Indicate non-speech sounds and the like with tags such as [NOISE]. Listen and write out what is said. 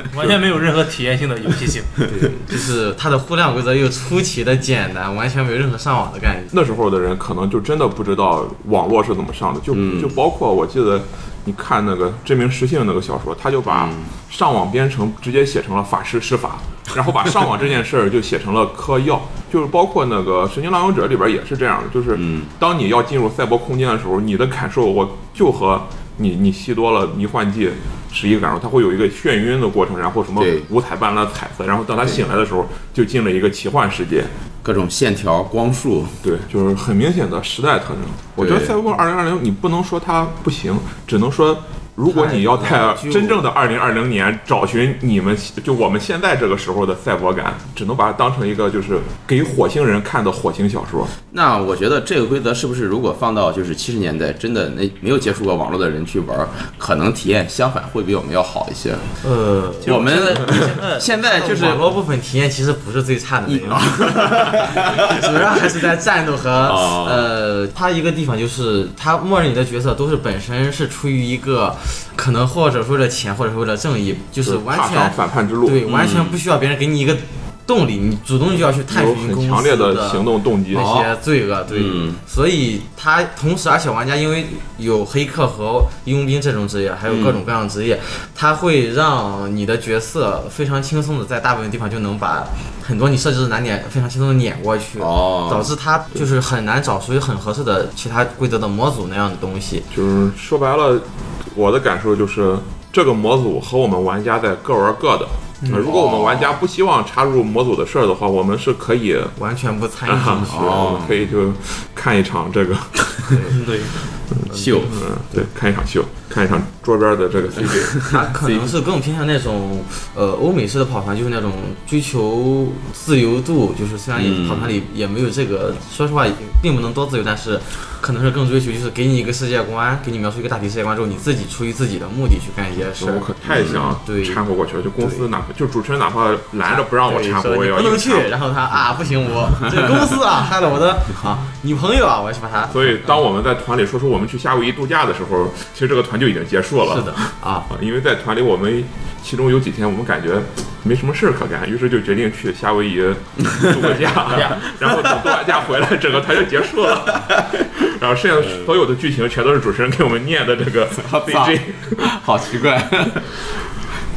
完全没有任何体验性的游戏性。就是它的互量规则又出奇的简单，完全没有任何上网的概念。那时候的人可能就真的不知道网络是怎么上的，就、就包括我记得，你看那个真名实姓那个小说，他就把上网编程直接写成了法师施法，然后把上网这件事儿就写成了嗑药，就是包括那个《神经浪游者》里边也是这样的，就是当你要进入赛博空间的时候，你的感受我就和你你吸多了迷幻剂是一个感受，它会有一个眩晕的过程，然后什么对五彩斑斓的彩色，然后当他醒来的时候，就进了一个奇幻世界。各种线条、光束，对，就是很明显的时代特征。我觉得《对赛博朋克2020》你不能说它不行，只能说如果你要在太真正的2020年找寻你们就我们现在这个时候的赛博感，只能把它当成一个就是给火星人看的火星小说。那我觉得这个规则是不是如果放到就是七十年代，真的那没有接触过网络的人去玩儿，可能体验相反会比我们要好一些。呃，我 [LAUGHS] 们现在现在 [LAUGHS] 就是网络部分体验其实不是最差的那种， [LAUGHS] 主要还是在战斗和哦呃，它一个地方就是它默认你的角色都是本身是出于一个可能或者是为了钱，或者是为了正义，就是完踏上全反叛之路，嗯对，完全不需要别人给你一个动力，你主动就要去探有寻很公司强烈的行动动机。那些罪恶，对，嗯所以他同时，而且玩家因为有黑客和佣兵这种职业，还有各种各样的职业，嗯他会让你的角色非常轻松的在大部分地方就能把很多你设置的难点非常轻松的碾过去，哦导致他就是很难找出一个很合适的其他规则的模组那样的东西。就是说白了，我的感受就是这个模组和我们玩家在各玩各的。那如果我们玩家不希望插入模组的事儿的话，我们是可以完全不参与进去，哦啊可以就看一场这个，对，秀，嗯，对，看一场秀，看一场桌边的这个 CG，他可 [LAUGHS] 能是更偏向那种，呃，欧美式的跑团，就是那种追求自由度，就是虽然也跑团里也没有这个，说实话也并不能多自由，但是可能是更追求就是给你一个世界观，给你描述一个大体世界观之后，你自己出于自己的目的去干一些事我儿。可太想嗯对掺和过去了。就公司哪怕就主持人哪怕拦着不让我对掺和，说我也你要不能硬去掺和，然后他啊不行，我这个公司啊害了我的啊女朋友啊，我要去把她。所以当我们在团里说出我们去夏威夷度假的时候，其实这个团就已经结束了。是的啊，啊，因为在团里我们其中有几天我们感觉没什么事儿可干，于是就决定去夏 [LAUGHS] 威夷度个假，然后等度完假回来，整个团就结束了。 [LAUGHS] 然后剩下的所有的剧情全都是主持人给我们念的这个 BG。 [LAUGHS] 好奇怪。